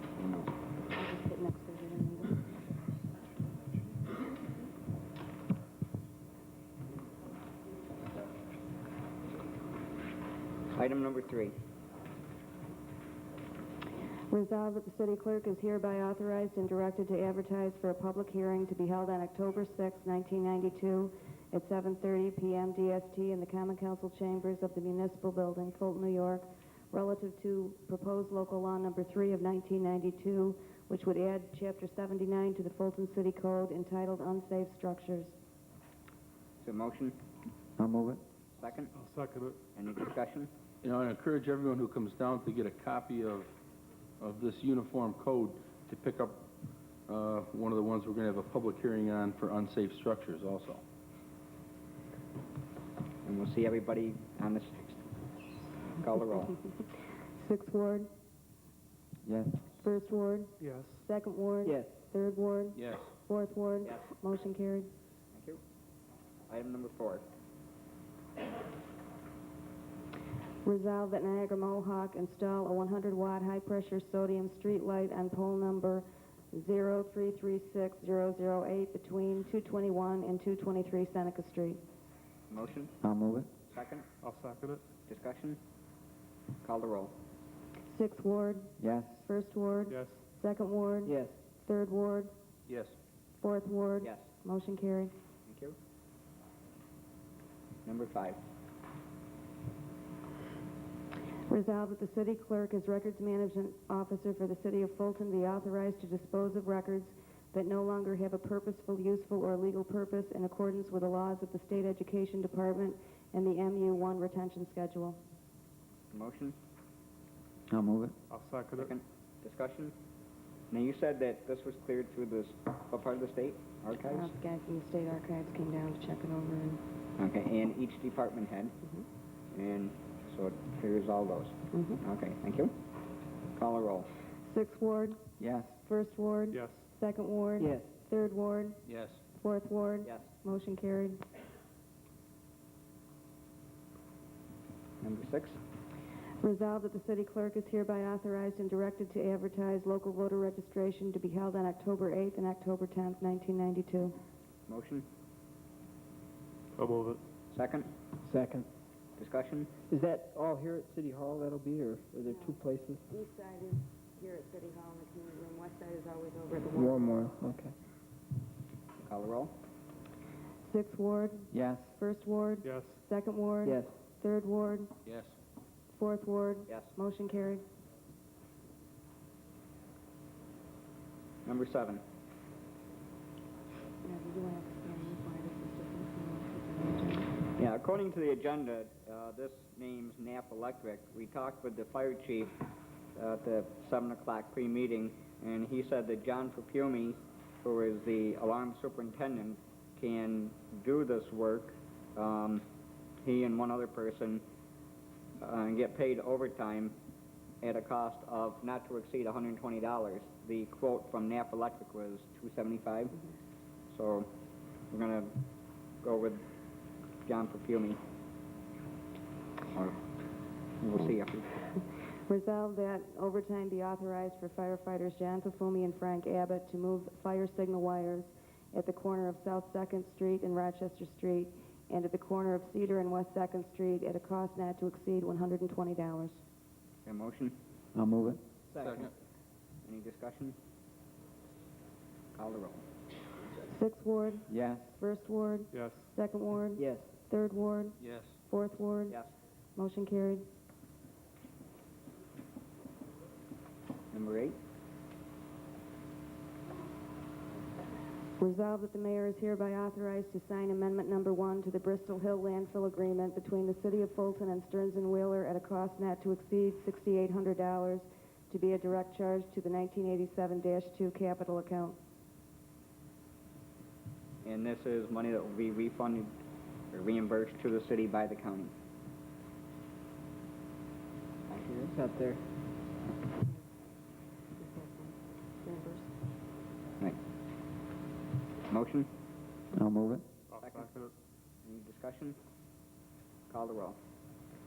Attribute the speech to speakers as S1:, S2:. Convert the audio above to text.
S1: No. Item number three.
S2: Resolved that the city clerk is hereby authorized and directed to advertise for a public hearing to be held on October 6, 1992, at 7:30 p.m. DST in the Common Council Chambers of the Municipal Building, Fulton, New York, relative to proposed local law number 3 of 1992, which would add Chapter 79 to the Fulton City Code entitled Unsafe
S1: Is
S2: Structures.
S1: there a motion?
S3: I'll move it.
S1: Second?
S4: I'll second it.
S1: Any discussion?
S5: You know, I encourage everyone who comes down to get a copy of, of this uniform code to pick up, uh, one of the ones we're gonna have a public hearing on for unsafe structures also.
S1: And we'll see everybody on the sixth. Call the roll.
S2: Sixth Ward,
S3: Yes.
S2: First Ward,
S4: Yes.
S2: Second Ward.
S1: Yes.
S2: Third Ward,
S5: Yes.
S2: Fourth Ward.
S1: Yes.
S2: Motion carried.
S1: Thank you. Item number four.
S2: Resolve that Niagara Mohawk install a 100-watt high-pressure sodium street light on pole number 0336008 between 221 and 223 Seneca Street.
S1: Motion?
S3: I'll move it.
S1: Second?
S4: I'll second it.
S1: Discussion? Call the roll.
S2: Sixth Ward,
S3: Yes.
S2: First Ward,
S4: Yes.
S2: Second Ward,
S1: Yes.
S2: Third Ward,
S5: Yes.
S2: Fourth Ward.
S1: Yes.
S2: Motion carried.
S1: Thank you. Number five.
S2: Resolved that the city clerk as records management officer for the city of Fulton be authorized to dispose of records that no longer have a purposeful, useful, or legal purpose in accordance with the laws of the state education department and the MU1 retention schedule.
S1: Motion?
S3: I'll move it.
S4: I'll second it.
S1: Second? Discussion? Now, you said that this was cleared through this, what part of the state?
S2: Uh,
S1: Archives?
S2: the guy from the state archives came down to check it over and,
S1: Okay, and each department head? And so it clears all those? Okay, thank you. Call the roll.
S2: Sixth Ward,
S3: Yes.
S2: First Ward.
S4: Yes.
S2: Second Ward.
S1: Yes.
S2: Third Ward,
S5: Yes.
S2: Fourth Ward.
S1: Yes.
S2: Motion carried.
S1: Number six.
S2: Resolved that the city clerk is hereby authorized and directed to advertise local voter registration to be held on October 8th and October 10th, 1992.
S1: Motion?
S4: I'll move it.
S1: Second?
S6: Second.
S1: Discussion?
S6: Is that all here at City Hall that'll be, or are there two places?
S2: East side is here at City Hall in the community room, west side is always over at the
S6: Warmore, okay.
S1: Call the roll.
S2: Sixth Ward,
S3: Yes.
S2: First Ward,
S4: Yes.
S2: Second Ward.
S6: Yes.
S2: Third Ward,
S5: Yes.
S2: Fourth Ward.
S1: Yes.
S2: Motion carried.
S1: Number seven. Yeah, according to the agenda, uh, this name's Nap Electric. We talked with the fire chief uh, at the seven o'clock pre-meeting, and he said that John Propiumi, who is the alarm superintendent, can do this work, um, he and one other person, uh, and get paid overtime at a cost of not to exceed hundred and twenty dollars. The quote from Nap Electric was two seventy-five, so we're gonna go with John Perfume. Or, we'll see after.
S2: Resolved that overtime be authorized for firefighters John Pafumi and Frank Abbott to move fire signal wires at the corner of South Second Street and Rochester Street and at the corner of Cedar and West Second Street at a cost not to exceed one hundred and twenty dollars.
S1: A motion?
S3: I'll move it.
S5: Second.
S1: Any discussion? Call the roll.
S2: Sixth Ward,
S3: Yes.
S2: First Ward,
S4: Yes.
S2: Second Ward,
S1: Yes.
S2: Third Ward,
S5: Yes.
S2: Fourth Ward.
S1: Yes.
S2: Motion carried.
S1: Number eight.
S2: Resolved that the mayor is hereby authorized to sign amendment number one to the Bristol Hill landfill agreement between the city of Fulton and Stearns and Wheeler at a cost not to exceed sixty-eight hundred dollars to be a direct charge to the nineteen eighty-seven two capital account.
S1: And this is money that will be refunded or reimbursed to the city by the county.
S6: It's out there.
S1: Right. Motion?
S3: I'll move it.
S4: I'll
S1: Second.
S4: second it.
S1: Any discussion? Call the roll.